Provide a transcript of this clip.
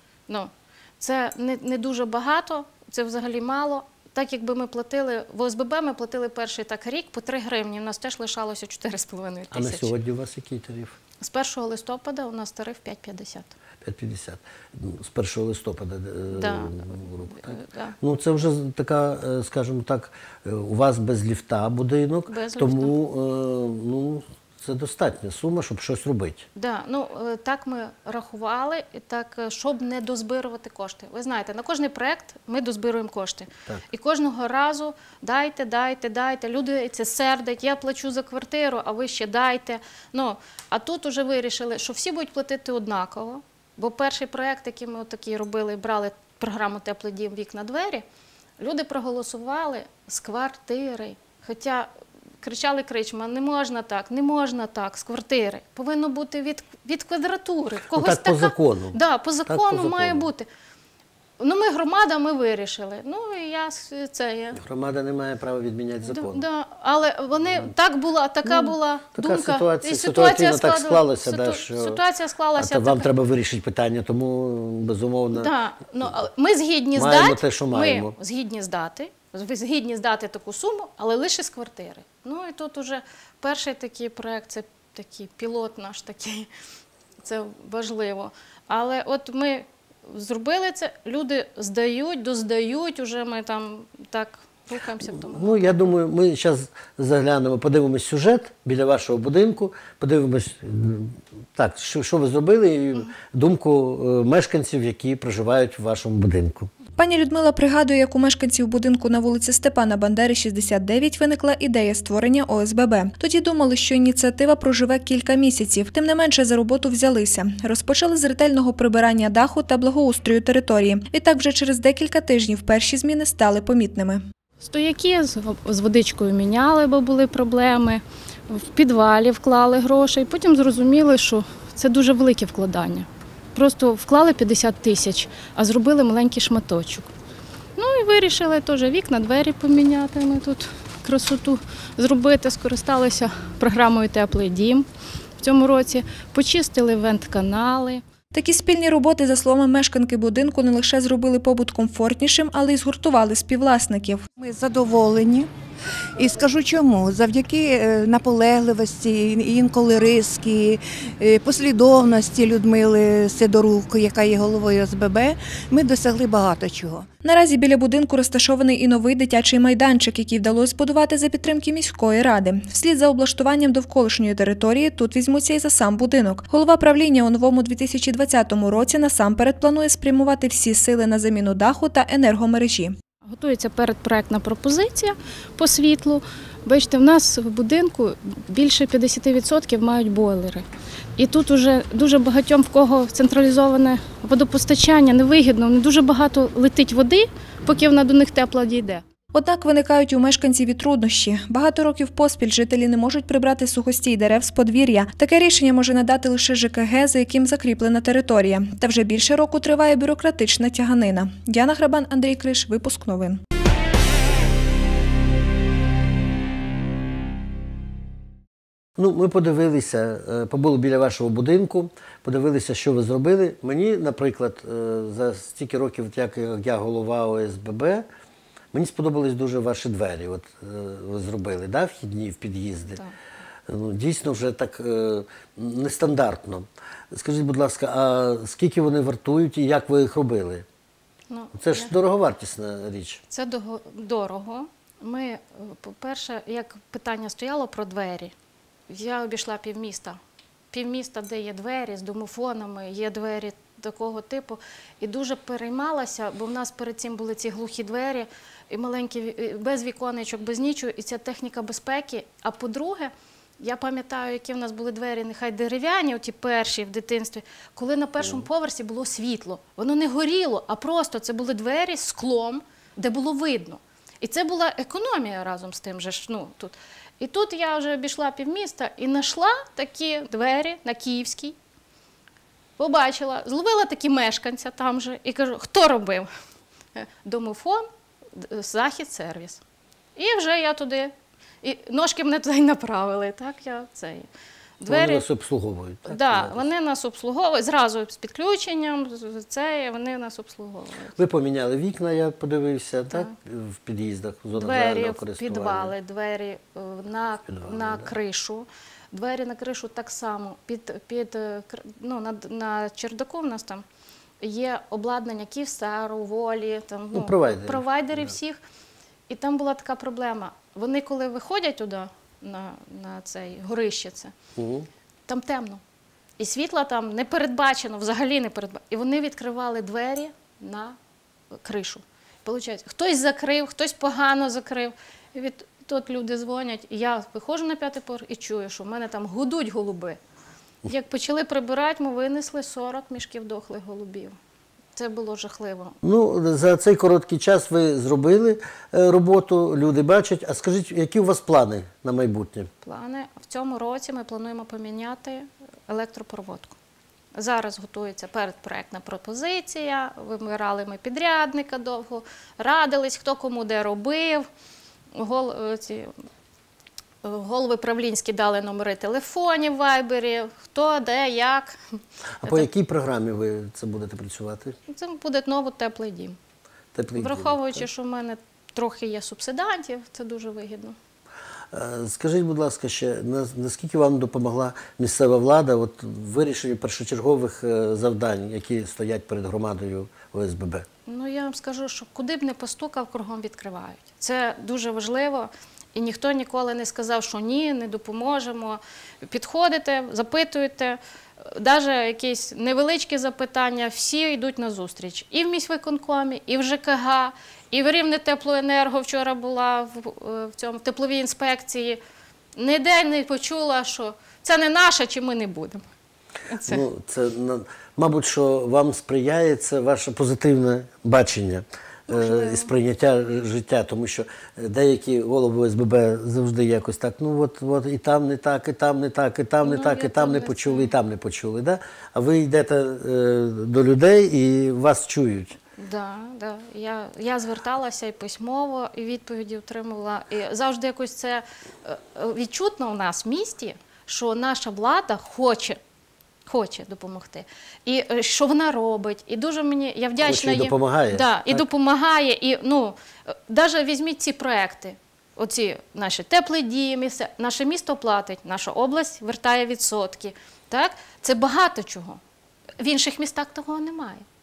Ну, це не, не дуже багато, це взагалі мало. Так якби ми платили, в ОСББ ми платили перший так рік по 3 гривні, у нас теж лишалося 4,5 тисячі. А на сьогодні у вас який тариф? З 1 листопада у нас тариф 5,50. 5,50. Ну, З 1 листопада е, Да. року, так? Да. Ну, це вже така, е, скажімо так, е, у вас без ліфта будинок, Без тому е, ну, це достатня сума, щоб щось робити. Да, ну е, так ми рахували, так, е, щоб не дозбирувати кошти. Ви знаєте, на кожний проект ми дозбируємо кошти. Так. І кожного разу дайте, дайте, дайте. Люди це сердять, я плачу за квартиру, а ви ще дайте. Ну, а тут вже вирішили, що всі будуть платити однаково. Бо перший проект, який ми такий робили, брали програму Теплий дім вікна двері, люди проголосували з квартири. Хоча кричали кричма, не можна так, не можна так, з квартири. Повинно бути від, від квадратури. Когось так по закону. Да, по Так, по закону має бути. Ну, ми громада, ми вирішили. Ну, і я це я. Громада не має права відміняти закон. да. Але вони так була, така була Ну, така думка. ситуація- і ситуаційно так склалася, да, що- ситуація А склалася. вам треба вирішити питання, тому безумовно. Да. Ну, ми згідні Маємо здати. те, що маємо. Ми згідні здати, ви згідні здати таку суму, але лише з квартири. Ну і тут уже перший такий проект, це такий пілот наш такий, це важливо. Але от ми зробили це, люди здають, доздають, уже ми там так рухаємося в тому. Ну, я думаю, ми зараз заглянемо, подивимось сюжет біля вашого будинку, подивимось, так, що, що ви зробили, і думку е, мешканців, які проживають в вашому будинку. Пані Людмила пригадує, як у мешканців будинку на вулиці Степана Бандери, 69, виникла ідея створення ОСББ. Тоді думали, що ініціатива проживе кілька місяців. Тим не менше за роботу взялися. Розпочали з ретельного прибирання даху та благоустрою території. Відтак вже через декілька тижнів перші зміни стали помітними. Стояки з, водичкою міняли, бо були проблеми. В підвалі вклали гроші. І потім зрозуміли, що це дуже велике вкладання. Просто вклали 50 тисяч, а зробили маленький шматочок. Ну і вирішили теж вікна, двері поміняти. Ми тут красоту зробити, скористалися програмою Теплий дім в цьому році, почистили вент-канали. Такі спільні роботи, за словами мешканки будинку, не лише зробили побут комфортнішим, але й згуртували співвласників. Ми задоволені. І скажу чому. Завдяки е, наполегливості, інколи риски, е, послідовності Людмили Сидорук, яка є головою ОСББ, ми досягли багато чого. Наразі біля будинку розташований і новий дитячий майданчик, який вдалося збудувати за підтримки міської ради. Вслід за облаштуванням довколишньої території тут візьмуться і за сам будинок. Голова правління у новому 2020 році насамперед планує спрямувати всі сили на заміну даху та енергомережі. Готується передпроектна пропозиція по світлу. Бачите, в нас в будинку більше 50% мають бойлери. І тут вже дуже багатьом, в кого централізоване водопостачання невигідно, не дуже багато летить води, поки вона до них тепла дійде. Однак виникають у мешканців і труднощі. Багато років поспіль жителі не можуть прибрати сухостій дерев з подвір'я. Таке рішення може надати лише ЖКГ, за яким закріплена територія. Та вже більше року триває бюрократична тяганина. Діана Грабан, Андрій Криш, випуск новин. Ну, ми подивилися, е, побули біля вашого будинку, подивилися, що ви зробили. Мені, наприклад, е, за стільки років, як я голова ОСББ, мені сподобались дуже ваші двері. От е, ви зробили, да, вхідні в під'їзди. Так. Ну, дійсно, вже так е, нестандартно. Скажіть, будь ласка, а скільки вони вартують і як ви їх робили? Ну, Це ж я- дороговартісна річ. Це дорого. Ми, е, по-перше, як питання стояло про двері, я обійшла півміста півміста, де є двері з домофонами, є двері такого типу. І дуже переймалася, бо в нас перед цим були ці глухі двері, і маленькі без віконечок, без нічого, і ця техніка безпеки. А по-друге, я пам'ятаю, які в нас були двері, нехай дерев'яні, оті перші в дитинстві, коли на першому поверсі було світло. Воно не горіло, а просто це були двері з склом, де було видно. І це була економія разом з тим же ж, ну, тут. І тут я вже обійшла півміста і знайшла такі двері на Київській. Побачила, зловила такі мешканця там же і кажу, хто робив? Е, Домофон, захід, сервіс. І вже я туди, і ножки мене туди направили. Так, я цей. Вони вас обслуговують. Так, да, вони нас обслуговують зразу з підключенням, це вони нас обслуговують. Ви поміняли вікна, я подивився, так? В під'їздах, в зонах Двері загального користування. підвали, двері е, на, підвали, на да. кришу. Двері на кришу так само. Під, під, е, ну, на, на чердаку в нас там є обладнання Київстару, волі, там, Ну, провайдери. провайдери Да. всіх. І там була така проблема. Вони, коли виходять туди, на, на цей горище, це, Мгм. там темно. І світла там не передбачено, взагалі не передбачено. І вони відкривали двері на кришу. Получається, хтось закрив, хтось погано закрив. І від тут люди дзвонять, я виходжу на п'ятий поверх і чую, що в мене там гудуть голуби. Як почали прибирати, ми винесли 40 мішків дохлих голубів. Це було жахливо. Ну, за цей короткий час ви зробили е, роботу, люди бачать. А скажіть, які у вас плани на майбутнє? Плани в цьому році ми плануємо поміняти електропроводку. Зараз готується передпроектна пропозиція. Вибирали ми підрядника довго, радились, хто кому де робив. Гол, е, ці, е, голови правлінські дали номери телефонів Вайбері, хто, де, як. А по якій програмі ви це будете працювати? Це буде знову теплий дім. Теплий Враховуючи, дім, що в мене трохи є субсидантів, це дуже вигідно. Е, Скажіть, будь ласка, ще на- наскільки вам допомогла місцева влада от, в вирішенні першочергових е, завдань, які стоять перед громадою ОСББ? Ну, я вам скажу, що куди б не постукав, кругом відкривають. Це дуже важливо. І ніхто ніколи не сказав, що ні, не допоможемо. Підходите, запитуєте, навіть якісь невеличкі запитання, всі йдуть на зустріч. І в міськвиконкомі, і в ЖКГ, і в Рівне теплоенерго вчора була в, е, в цьому в тепловій інспекції. Ніде не почула, що це не наше, чи ми не будемо. Це. Ну, це мабуть, що вам сприяє це ваше позитивне бачення е, і сприйняття життя, тому що деякі голови ОСББ завжди якось так, ну от, от і там не так, і там не так, і там не Ну, так, і там не почули, і там не почули. Да? А ви йдете е, до людей і вас чують. Да, да. Я, я зверталася і письмово, і відповіді отримувала. І завжди якось це е, е, відчутно у нас в місті, що наша влада хоче. Хоче допомогти. І е, що вона робить. І дуже мені я вдячна їм. допомагає, Да, і допомагає. І ну, навіть візьміть ці проекти. Оці наші теплий дім, і все. наше місто платить, наша область вертає відсотки. Так? Це багато чого. В інших містах того немає.